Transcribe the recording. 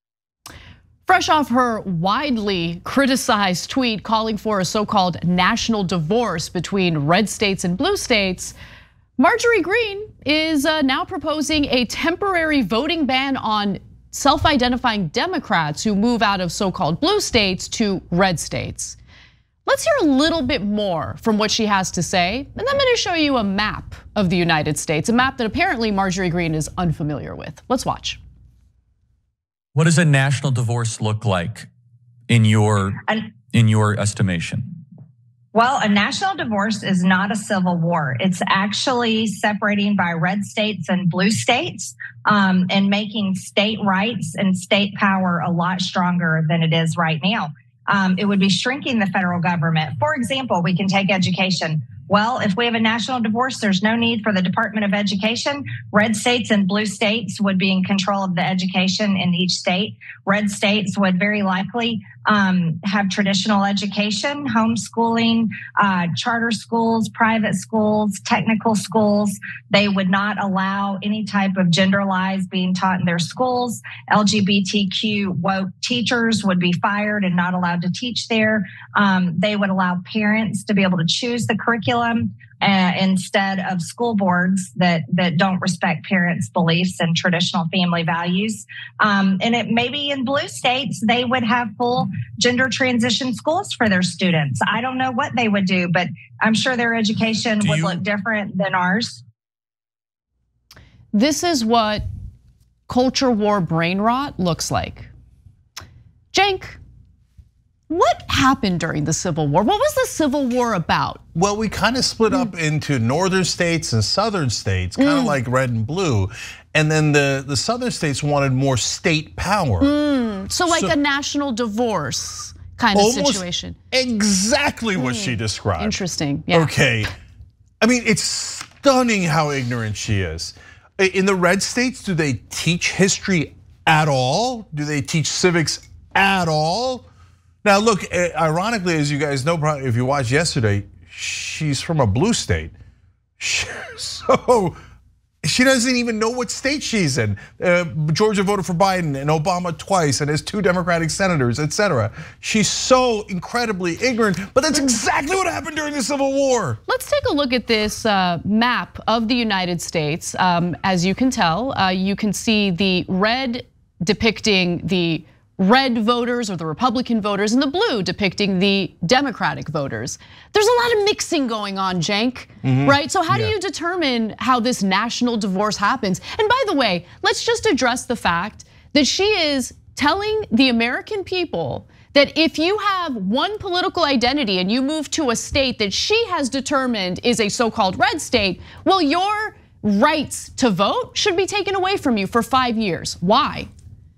Fresh off her widely criticized tweet calling for a so called national divorce between red states and blue states, Marjorie Greene is uh, now proposing a temporary voting ban on self identifying Democrats who move out of so called blue states to red states. Let's hear a little bit more from what she has to say, and I'm gonna show you a map of the United States, a map that apparently Marjorie Greene is unfamiliar with. Let's watch. What does a national divorce look like in your in your estimation? Well, a national divorce is not a civil war. It's actually separating by red states and blue states um, and making state rights and state power a lot stronger than it is right now. Um, it would be shrinking the federal government. For example, we can take education. Well, if we have a national divorce, there's no need for the Department of Education. Red states and blue states would be in control of the education in each state. Red states would very likely um, have traditional education, homeschooling, uh, charter schools, private schools, technical schools. They would not allow any type of gender lies being taught in their schools. LGBTQ woke teachers would be fired and not allowed to teach there. Um, they would allow parents to be able to choose the curriculum uh, instead of school boards that that don't respect parents' beliefs and traditional family values. Um, and it maybe in blue states they would have full gender transition schools for their students. I don't know what they would do, but I'm sure their education do would you- look different than ours. This is what culture war brain rot looks like. Cenk, what happened during the Civil War? What was the Civil War about? Well, we kind of split mm. up into northern states and southern states, kind of mm. like red and blue. And then the, the southern states wanted more state power. Mm. So, like so, a national divorce kind of situation. Exactly what she mm. described. Interesting. Yeah. Okay. I mean, it's stunning how ignorant she is. In the red states, do they teach history at all? Do they teach civics at all? Now, look, eh, ironically, as you guys know, if you watched yesterday, she's from a blue state. So she doesn't even know what state she's in. Uh, Georgia voted for Biden and Obama twice and has two Democratic senators, etc. She's so incredibly ignorant, but that's exactly what happened during the Civil War. Let's take a look at this uh, map of the United States. Um, as you can tell, uh, you can see the red depicting the red voters or the Republican voters and the blue depicting the Democratic voters. There's a lot of mixing going on, Cenk, mm-hmm. right? So how yeah. do you determine how this national divorce happens? And by the way, let's just address the fact that she is telling the American people that if you have one political identity and you move to a state that she has determined is a so-called red state, well, your rights to vote should be taken away from you for five years. Why?